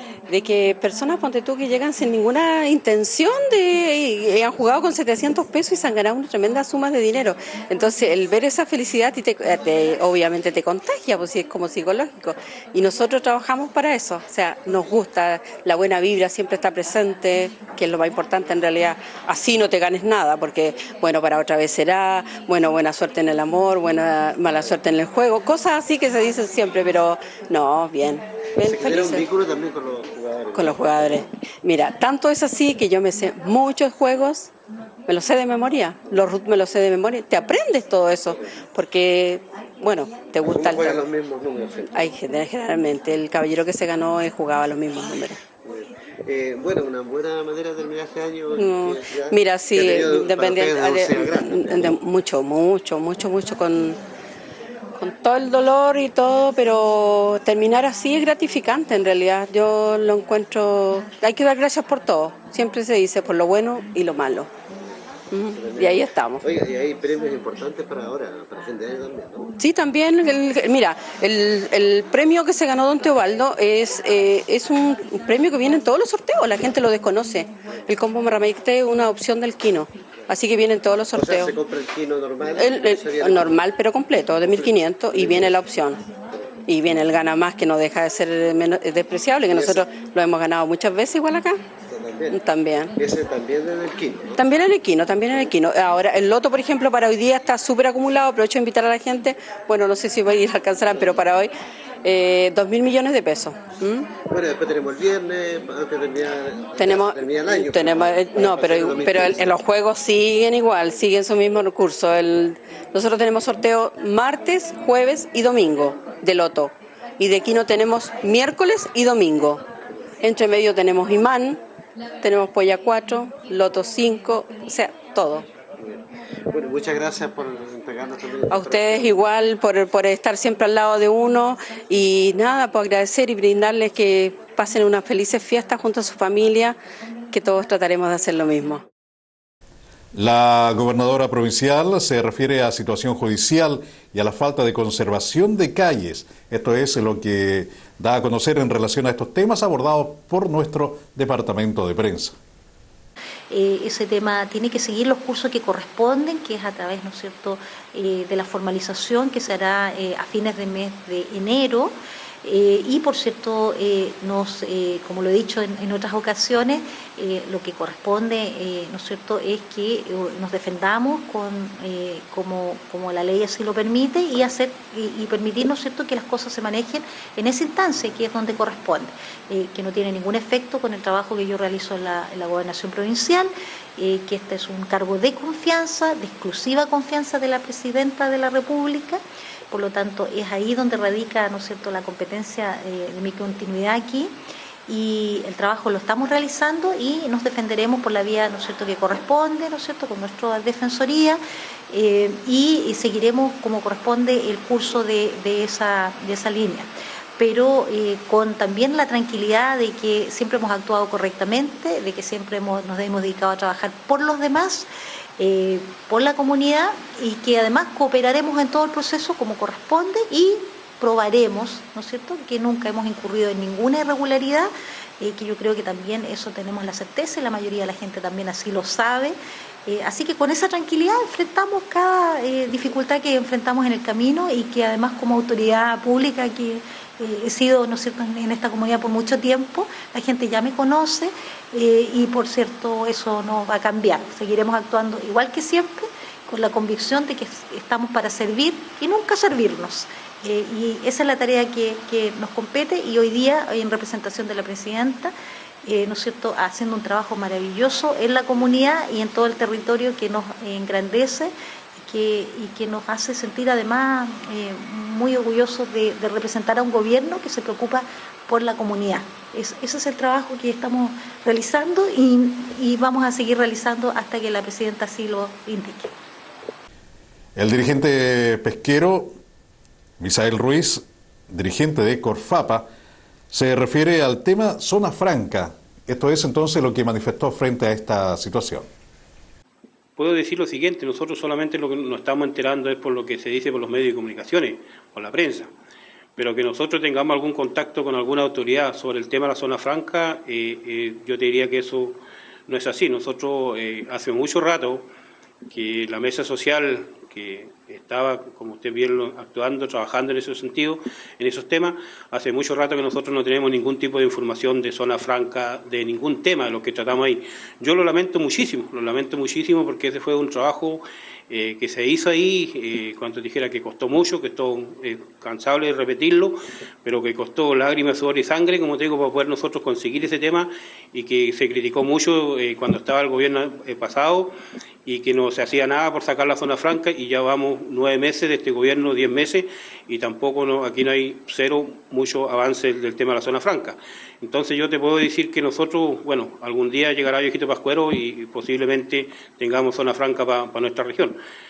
de que personas, ponte tú, que llegan sin ninguna intención de, y, han jugado con 700 pesos y se han ganado una tremenda suma de dinero. Entonces, el ver esa felicidad y te, eh, te- obviamente te contagia, pues sí, es como psicológico. Y nosotros trabajamos para eso, o sea, nos gusta, la buena vibra siempre está presente, que es lo más importante en realidad. Así no te ganes nada, porque, bueno, para otra vez será, bueno, buena suerte en el amor, buena, mala suerte en el juego, cosas así que se dicen siempre, pero no, bien, bien Se genera un vínculo también con los jugadores. con los jugadores. Mira, tanto es así que yo me sé muchos juegos, me los sé de memoria, los root me los sé de memoria, te aprendes todo eso, porque, bueno, te gusta ¿Cómo el los mismos números? Hay generalmente el caballero que se ganó eh, jugaba los mismos números. Eh, bueno, una buena manera de terminar este año. No, que ya- Mira, sí, una de- grande. de- mucho, mucho, mucho, mucho con, con todo el dolor y todo, pero terminar así es gratificante en realidad. Yo lo encuentro, hay que dar gracias por todo, siempre se dice por lo bueno y lo malo. Y ahí estamos. Oiga, y hay premios importantes para ahora, para fin de año también, ¿no? Sí, también, el- mira, el, el premio que se ganó Don Teobaldo es, eh, es un premio que viene en todos los sorteos, la gente lo desconoce. El combo marramite es una opción del Quino, así que viene en todos los O sea, sorteos. se compra el kino normal. El, el sería- normal pero completo, de 1500, y viene la opción. Y viene el gana más, que no deja de ser menos- despreciable, que nosotros lo hemos ganado muchas veces igual acá. También. También. Ese también es del kino, ¿no? También en el Quino, también en el Quino. Ahora, el loto, por ejemplo, para hoy día está súper acumulado. Aprovecho de invitar a la gente. Bueno, no sé si va a ir alcanzarán, pero para hoy, eh, dos mil millones de pesos. ¿Mm? Bueno, después tenemos el viernes, terminar, Tenemos, termina el año. tenemos eh, no, pero, hacer pero 2015. en los juegos siguen igual, siguen su mismo recurso. El, nosotros tenemos sorteo martes, jueves y domingo de loto. Y de Quino tenemos miércoles y domingo. Entre medio tenemos imán, tenemos polla 4, loto 5, o sea, todo. Bueno, muchas gracias por entregarnos también. A ustedes igual por, por estar siempre al lado de uno y nada, por agradecer y brindarles que pasen unas felices fiestas junto a su familia, que todos trataremos de hacer lo mismo. La gobernadora provincial se refiere a situación judicial y a la falta de conservación de calles. Esto es lo que da a conocer en relación a estos temas abordados por nuestro departamento de prensa. Eh, ese tema tiene que seguir los cursos que corresponden, que es a través, ¿no es cierto?, eh, de la formalización que se hará eh, a fines de mes de enero. Eh, y por cierto, eh, nos, eh, como lo he dicho en, otras ocasiones, lo que corresponde, ¿no es cierto?, es que nos defendamos con, como, como la ley así lo permite y hacer y, permitir, ¿no es cierto?, que las cosas se manejen en esa instancia, que es donde corresponde, que no tiene ningún efecto con el trabajo que yo realizo en la, en la gobernación provincial, que este es un cargo de confianza, de exclusiva confianza de la presidenta de la República por lo tanto es ahí donde radica ¿no es cierto? la competencia eh, de mi continuidad aquí y el trabajo lo estamos realizando y nos defenderemos por la vía ¿no es cierto? que corresponde, ¿no es cierto? con nuestra defensoría eh, y, seguiremos como corresponde el curso de, esa, de esa línea pero eh, con también la tranquilidad de que siempre hemos actuado correctamente, de que siempre hemos, nos hemos dedicado a trabajar por los demás eh, por la comunidad y que además cooperaremos en todo el proceso como corresponde y probaremos, ¿no es cierto?, que nunca hemos incurrido en ninguna irregularidad, eh, que yo creo que también eso tenemos la certeza y la mayoría de la gente también así lo sabe. Eh, así que con esa tranquilidad enfrentamos cada dificultad que enfrentamos en el camino y que además como autoridad pública que eh, he sido ¿no cierto? en esta comunidad por mucho tiempo, la gente ya me conoce eh, y por cierto eso no va a cambiar. Seguiremos actuando igual que siempre, con la convicción de que estamos para servir y nunca servirnos. Eh, y esa es la tarea que, que, nos compete y hoy día, en representación de la presidenta, ¿no es cierto?, haciendo un trabajo maravilloso en la comunidad y en todo el territorio que nos engrandece que, y que nos hace sentir además eh, muy orgullosos de, representar a un gobierno que se preocupa por la comunidad. ese es el trabajo que estamos realizando y, vamos a seguir realizando hasta que la presidenta así lo indique. El dirigente pesquero, Misael Ruiz, dirigente de Corfapa, se refiere al tema zona franca. Esto es entonces lo que manifestó frente a esta situación puedo decir lo siguiente, nosotros solamente lo que nos estamos enterando es por lo que se dice por los medios de comunicaciones, por la prensa, pero que nosotros tengamos algún contacto con alguna autoridad sobre el tema de la zona franca, eh, eh, yo te diría que eso no es así. Nosotros eh, hace mucho rato que la mesa social que estaba, como usted bien, actuando, trabajando en ese sentido, en esos temas. Hace mucho rato que nosotros no tenemos ningún tipo de información de zona franca, de ningún tema de lo que tratamos ahí. Yo lo lamento muchísimo, lo lamento muchísimo porque ese fue un trabajo eh, que se hizo ahí, eh, cuando dijera que costó mucho, que esto es eh, cansable de repetirlo, pero que costó lágrimas, sudor y sangre, como te digo, para poder nosotros conseguir ese tema y que se criticó mucho eh, cuando estaba el gobierno pasado y que no se hacía nada por sacar la zona franca y ya vamos nueve meses de este gobierno, diez meses y tampoco no, aquí no hay cero mucho avance del tema de la zona franca. Entonces yo te puedo decir que nosotros, bueno, algún día llegará Viejito Pascuero y, posiblemente tengamos zona franca para nuestra región.